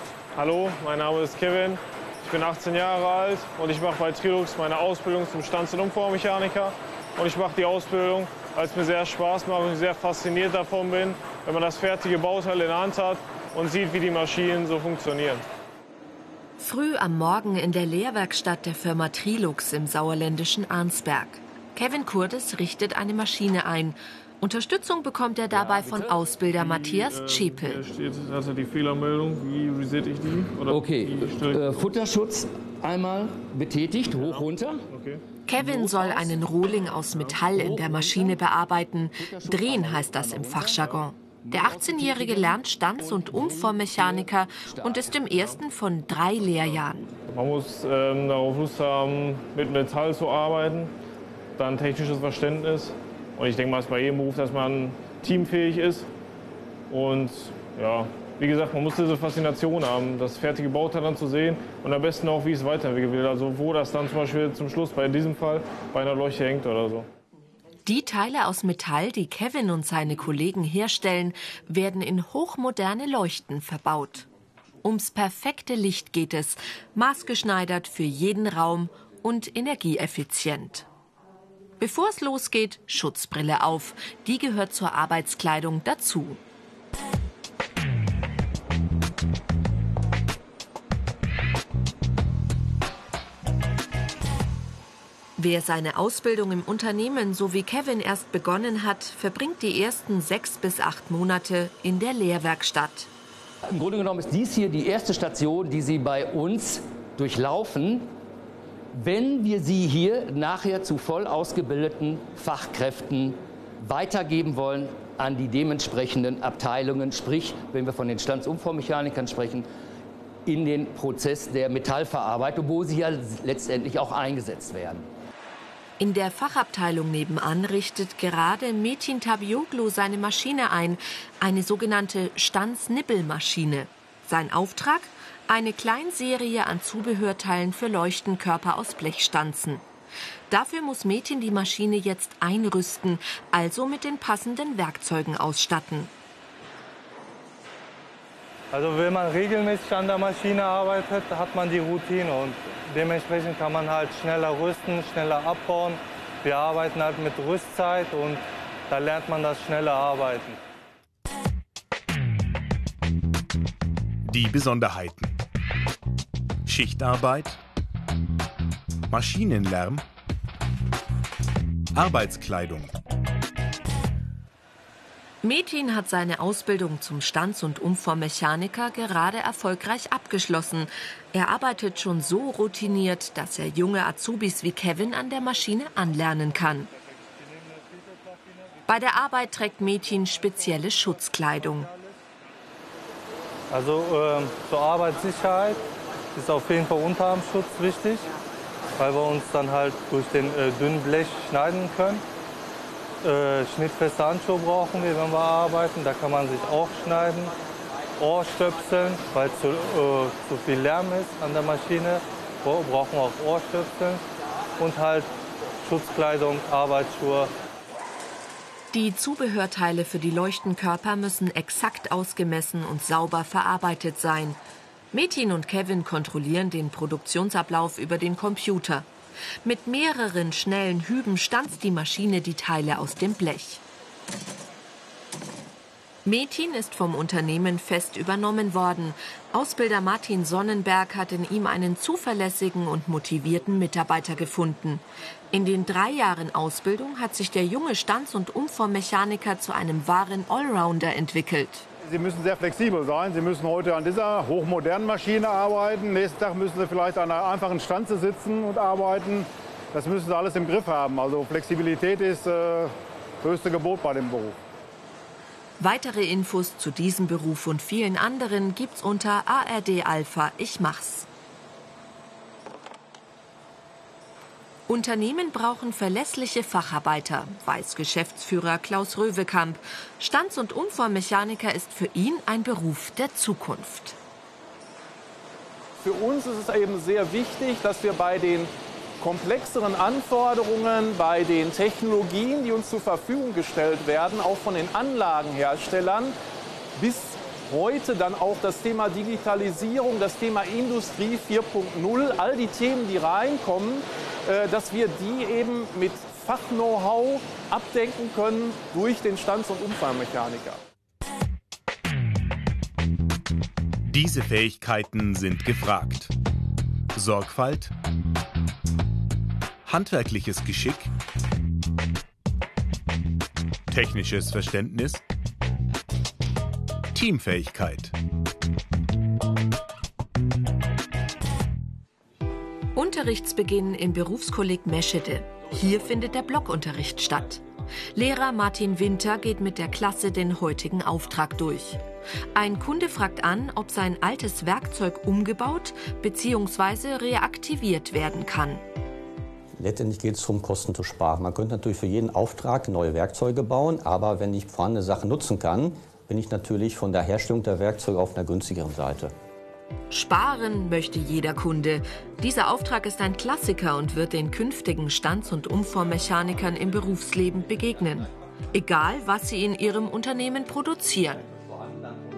Hallo, mein Name ist Kevin. Ich bin 18 Jahre alt und ich mache bei Trilux meine Ausbildung zum Stanz- und Umformmechaniker. Und ich mache die Ausbildung, weil es mir sehr Spaß macht und ich sehr fasziniert davon bin, wenn man das fertige Bauteil in der Hand hat und sieht, wie die Maschinen so funktionieren. Früh am Morgen in der Lehrwerkstatt der Firma Trilux im sauerländischen Arnsberg. Kevin Kurdes richtet eine Maschine ein. Unterstützung bekommt er dabei von Ausbilder Matthias Schepel. Hier steht also die Fehlermeldung. Wie resette ich die? Oder Okay, stelle ich- äh, Futterschutz einmal betätigt, hoch, runter. okay. Kevin soll einen Rohling aus Metall in der Maschine bearbeiten. Drehen heißt das im Fachjargon. Der 18-Jährige lernt Stanz- und Umformmechaniker und ist im ersten von drei Lehrjahren. Man muss ähm, darauf Lust haben, mit Metall zu arbeiten, dann technisches Verständnis. Und ich denke mal, es ist bei jedem Beruf, dass man teamfähig ist. Und ja, wie gesagt, man muss diese Faszination haben, das fertige Bauteil dann zu sehen und am besten auch, wie es weiterentwickelt wird. Also wo das dann zum Beispiel zum Schluss bei diesem Fall bei einer Leuchte hängt oder so. Die Teile aus Metall, die Kevin und seine Kollegen herstellen, werden in hochmoderne Leuchten verbaut. Ums perfekte Licht geht es, maßgeschneidert für jeden Raum und energieeffizient. Bevor es losgeht, Schutzbrille auf. Die gehört zur Arbeitskleidung dazu. Wer seine Ausbildung im Unternehmen so wie Kevin erst begonnen hat, verbringt die ersten sechs bis acht Monate in der Lehrwerkstatt. Im Grunde genommen ist dies hier die erste Station, die Sie bei uns durchlaufen, wenn wir Sie hier nachher zu voll ausgebildeten Fachkräften weitergeben wollen an die dementsprechenden Abteilungen, sprich, wenn wir von den Standsumformmechanikern sprechen, in den Prozess der Metallverarbeitung, wo sie ja letztendlich auch eingesetzt werden. In der Fachabteilung nebenan richtet gerade Metin Tabioglu seine Maschine ein, eine sogenannte Stanz-Nibbelmaschine. Sein Auftrag? Eine Kleinserie an Zubehörteilen für Leuchtenkörper aus Blechstanzen. Dafür muss Metin die Maschine jetzt einrüsten, also mit den passenden Werkzeugen ausstatten. Also wenn man regelmäßig an der Maschine arbeitet, hat man die Routine und dementsprechend kann man halt schneller rüsten, schneller abbauen. Wir arbeiten halt mit Rüstzeit und da lernt man das schneller arbeiten. Die Besonderheiten. Schichtarbeit, Maschinenlärm, Arbeitskleidung. Metin hat seine Ausbildung zum Stanz- und Umformmechaniker gerade erfolgreich abgeschlossen. Er arbeitet schon so routiniert, dass er junge Azubis wie Kevin an der Maschine anlernen kann. Bei der Arbeit trägt Metin spezielle Schutzkleidung. Also ähm, zur Arbeitssicherheit ist auf jeden Fall Unterarmschutz wichtig, weil wir uns dann halt durch den äh, dünnen Blech schneiden können. Äh, schnittfeste Handschuhe brauchen wir, wenn wir arbeiten. Da kann man sich auch schneiden. Ohrstöpseln, weil zu, äh, zu viel Lärm ist an der Maschine, bra- brauchen wir auch Ohrstöpseln. Und halt Schutzkleidung, Arbeitsschuhe. Die Zubehörteile für die Leuchtenkörper müssen exakt ausgemessen und sauber verarbeitet sein. Metin und Kevin kontrollieren den Produktionsablauf über den Computer. Mit mehreren schnellen Hüben stanzt die Maschine die Teile aus dem Blech. Metin ist vom Unternehmen fest übernommen worden. Ausbilder Martin Sonnenberg hat in ihm einen zuverlässigen und motivierten Mitarbeiter gefunden. In den drei Jahren Ausbildung hat sich der junge Stanz- und Umformmechaniker zu einem wahren Allrounder entwickelt. Sie müssen sehr flexibel sein. Sie müssen heute an dieser hochmodernen Maschine arbeiten. Nächsten Tag müssen Sie vielleicht an einer einfachen Stanze sitzen und arbeiten. Das müssen Sie alles im Griff haben. Also Flexibilität ist äh, höchste Gebot bei dem Beruf. Weitere Infos zu diesem Beruf und vielen anderen gibt's unter ARD Alpha Ich mach's. Unternehmen brauchen verlässliche Facharbeiter, weiß Geschäftsführer Klaus Röwekamp. Stanz- und Umformmechaniker ist für ihn ein Beruf der Zukunft. Für uns ist es eben sehr wichtig, dass wir bei den komplexeren Anforderungen bei den Technologien, die uns zur Verfügung gestellt werden, auch von den Anlagenherstellern, bis heute dann auch das Thema Digitalisierung, das Thema Industrie 4.0, all die Themen, die reinkommen, dass wir die eben mit Fach-Know-how abdenken können durch den Stands- und Umfallmechaniker. Diese Fähigkeiten sind gefragt. Sorgfalt, handwerkliches Geschick, technisches Verständnis, Teamfähigkeit. Unterrichtsbeginn im Berufskolleg Meschede. Hier findet der Blockunterricht statt. Lehrer Martin Winter geht mit der Klasse den heutigen Auftrag durch. Ein Kunde fragt an, ob sein altes Werkzeug umgebaut bzw. reaktiviert werden kann. Letztendlich geht es darum, Kosten zu sparen. Man könnte natürlich für jeden Auftrag neue Werkzeuge bauen, aber wenn ich vorhandene Sachen nutzen kann, bin ich natürlich von der Herstellung der Werkzeuge auf einer günstigeren Seite. Sparen möchte jeder Kunde. Dieser Auftrag ist ein Klassiker und wird den künftigen Stands- und Umformmechanikern im Berufsleben begegnen. Egal, was sie in ihrem Unternehmen produzieren.